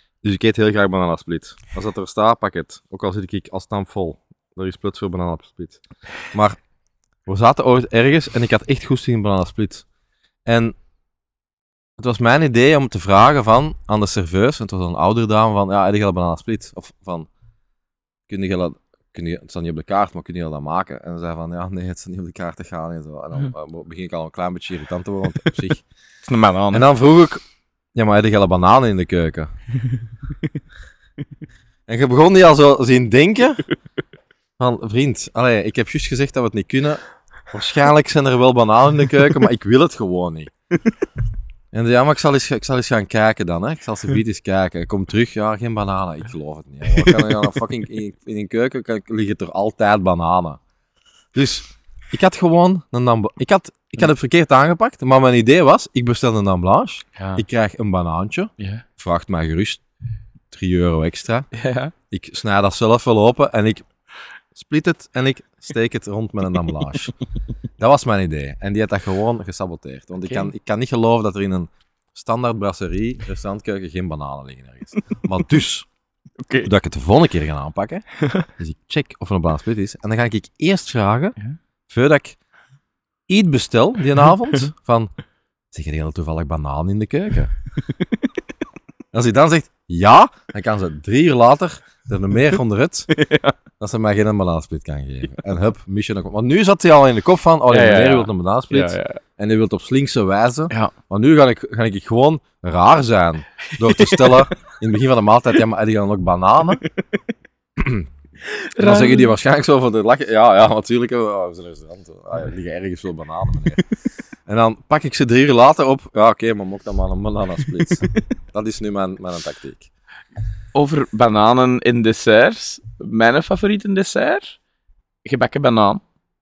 Dus ik eet heel graag bananasplit. Als dat er staat, pak het. Ook al zit ik als stamp vol. Er is plots veel bananasplit. Maar we zaten ooit ergens en ik had echt goed zin in bananasplit. En het was mijn idee om te vragen van, aan de serveus, en het was een oudere dame, van ja, heb je al bananasplit? Of van, kun je dat... Kun je, het staat niet op de kaart, maar kun je dat maken? En ze zei van, ja, nee, het staat niet op de kaart te gaan. En, zo. en dan eh, begin ik al een klein beetje irritant te worden, want op zich Het is een banaan. en dan vroeg ik, ja, maar heb je al bananen in de keuken? en je begon die al zo zien denken. Van, vriend, allee, ik heb juist gezegd dat we het niet kunnen. Waarschijnlijk zijn er wel bananen in de keuken, maar ik wil het gewoon niet. En zei, ja, maar ik zal, eens, ik zal eens gaan kijken dan, hè. Ik zal ze bieden eens kijken. Ik kom terug, ja, geen bananen. Ik geloof het niet. jongen. Wat kan er dan een fucking, in, in een keuken kan, liggen er altijd bananen. Dus, ik had gewoon een nam- Ik had, ik had het verkeerd aangepakt, maar mijn idee was, ik bestel een ambulance. ja. Ik krijg een banaantje. ja. Vraagt mij gerust 3 euro extra. Ja. Ik snij dat zelf wel open en ik split het en ik steek het rond met een ambalage. dat was mijn idee. En die had dat gewoon gesaboteerd. Want Oké. ik, kan, ik kan niet geloven dat er in een standaard brasserie, restaurantkeuken, geen bananen liggen ergens. maar dus, Oké. dat ik het de volgende keer ga aanpakken, dus ik check of er een bananensplit is. En dan ga ik eerst vragen, Ja. voordat ik iets bestel die avond, van, zeg je heel toevallig banaan in de keuken? Als hij dan zegt ja, dan kan ze drie uur later er een meer onderuit dat ze mij geen bananensplit kan geven. En hup, mission accomplished. Want nu zat hij al in de kop van, oh, die Ja, ja, meneer ja. wil een bananensplit Ja, ja. en die wil op slinkse wijze. Ja. Maar nu ga ik, ga ik gewoon raar zijn door te stellen in het begin van de maaltijd, ja, maar heb je dan ook bananen? En dan zeggen die waarschijnlijk zo van de lachen. Ja, ja, natuurlijk. hebben we- oh, we zijn een restaurant. Ah, ja, er liggen ergens veel bananen, meneer. en dan pak ik ze drie uur later op. Ja, oké, maar mok dan maar een bananasplit. dat is nu mijn, mijn tactiek. Over bananen in desserts. Mijn favoriete dessert? Gebakken banaan.